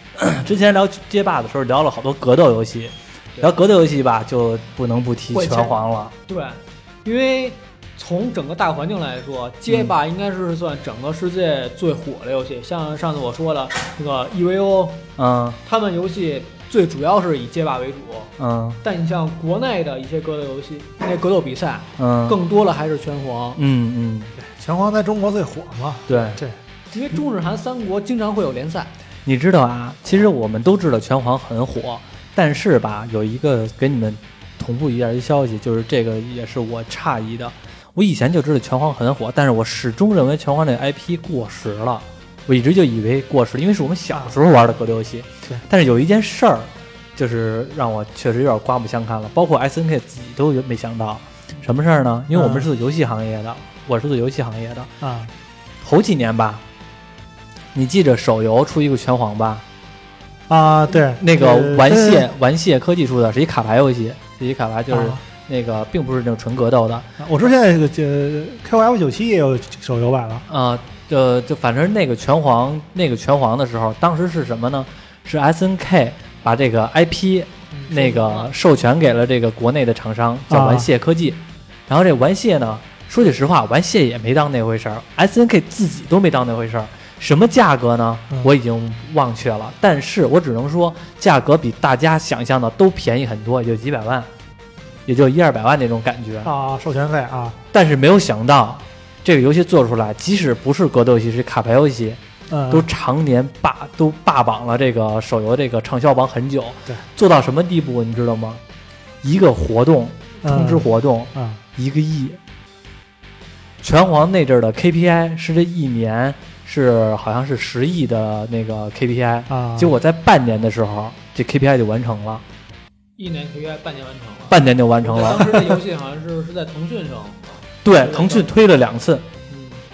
之前聊街霸的时候聊了好多格斗游戏，对聊格斗游戏吧就不能不提我以拳前皇了。对，因为从整个大环境来说，街霸应该是算整个世界最火的游戏。像上次我说的那个 EVO，嗯他们游戏最主要是以街霸为主。嗯但你像国内的一些格斗游戏，那格斗比赛嗯，更多了还是拳皇，嗯嗯拳皇在中国最火嘛，对，这因为中日韩三国经常会有联赛。你知道啊，其实我们都知道拳皇很火，但是吧，有一个给你们同步一下一消息，就是这个也是我诧异的。我以前就知道拳皇很火，但是我始终认为拳皇这个 IP 过时了。我一直就以为过时，因为是我们小时候玩的格斗游戏。对但是有一件事儿，就是让我确实有点刮目相看了，包括 SNK 自己都有没想到什么事儿呢？因为我们嗯是做游戏行业的，我是做游戏行业的，啊，头几年吧，你记着手游出一个拳皇吧，啊，对，那个呃玩械对玩械科技出的是一卡牌游戏，是一卡牌就是啊那个并不是那种纯格斗的，我说现在这个这 QF 九七也有手游版了，啊，呃，就反正那个拳皇那个拳皇的时候，当时是什么呢？是 S N K 把这个 I P 那个嗯授权给了这个国内的厂商叫啊玩械科技，然后这玩械呢，说句实话，玩械也没当那回事儿，S N K 自己都没当那回事儿。什么价格呢嗯？我已经忘却了，但是我只能说，价格比大家想象的都便宜很多，也就几百万，也就一二百万那种感觉。啊，授权费啊，但是没有想到，这个游戏做出来，即使不是格斗游戏，是卡牌游戏，嗯，都常年霸都霸榜了这个手游这个畅销榜很久。对，做到什么地步你知道吗？一个活动嗯通知活动、嗯一个亿，拳皇那阵儿的 KPI 是这一年是好像是十亿的那个 KPI，、啊，结果在半年的时候这 KPI 就完成了，一年 KPI 半年完成了。半年就完成我了。当时这游戏好像是是在腾讯上，对，腾讯推了两次，嗯，